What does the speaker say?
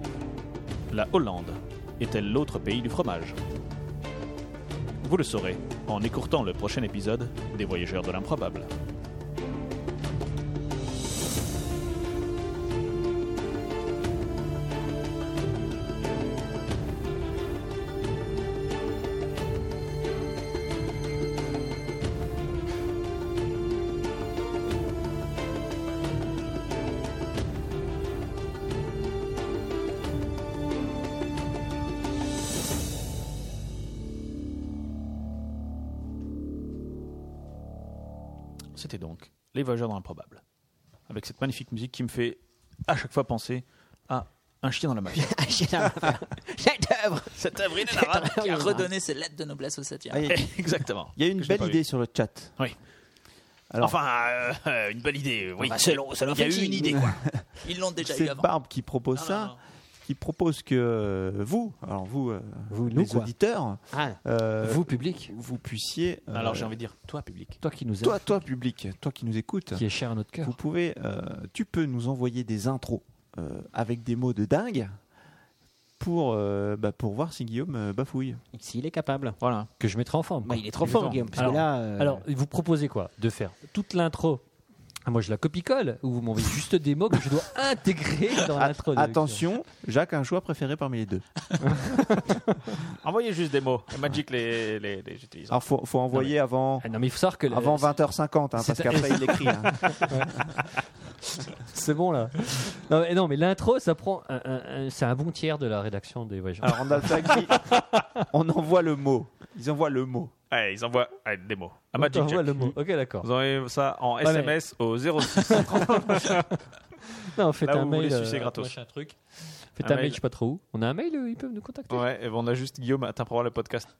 La Hollande est-elle l'autre pays du fromage Vous le saurez en écourtant le prochain épisode des Voyageurs de l'improbable. C'était donc Les Voyageurs dans l'improbable. Avec cette magnifique musique qui me fait à chaque fois penser à un chien dans la mafia. un chien dans la mafia. Cette œuvre Cette œuvre inébranlable qui a redonné ses lettres de noblesse au 7 Exactement. Il y Ah, a une Que je n'ai belle pas idée vu. sur le chat. Oui. Alors, Enfin, euh, euh, une bonne idée, oui. Enfin, selon- selon Il y a eu Fetty. une idée, quoi. Ils l'ont déjà eu c'est avant. Barbe qui propose ça, qui propose que euh, vous, alors vous, euh, les quoi. auditeurs, euh, Ah. Vous, public, vous puissiez. euh, Alors j'ai envie de dire, toi public. Toi qui nous toi, toi public, toi qui nous écoutes, Qui est cher à notre cœur. Vous pouvez, euh, tu peux nous envoyer des intros euh, avec des mots de dingue pour euh, bah, pour voir si Guillaume euh, bafouille. S'il est capable. Voilà. que je mettrai en forme. Bah, il est trop fort, Exactement. Guillaume, parce que alors, là, euh, alors, vous proposez quoi De faire toute l'intro. Ah, moi, je la copie-colle ou vous m'envoyez juste des mots que je dois intégrer dans At- l'intro. de- attention, Jacques a un choix préféré parmi les deux. Envoyez juste des mots. Magic les, les, les utilise. Alors faut, faut envoyer avant. Ah, non mais il faut savoir que le- avant c'est- 20h50 hein, parce c'est- qu'après il écrit. hein. Ouais. C'est bon là. Non mais, non, mais l'intro, ça prend. un- un- un- c'est un bon tiers de la rédaction des voyageurs. Alors on a ça qui- on envoie le mot. Ils envoient le mot. Allez, ils envoient allez, des mots. À On Magic t'envoie Jack. le mot. Ok, d'accord. Vous envoyez ça en Ouais, mais- SMS au 06. Non, faites Là où un vous mail. voulez sucer euh, gratos. machin truc. Faites Un un, mail, mail. je sais pas trop où. On a un mail, euh, ils peuvent nous contacter. Ouais, et ben, on a juste Guillaume à t'improbar le podcast.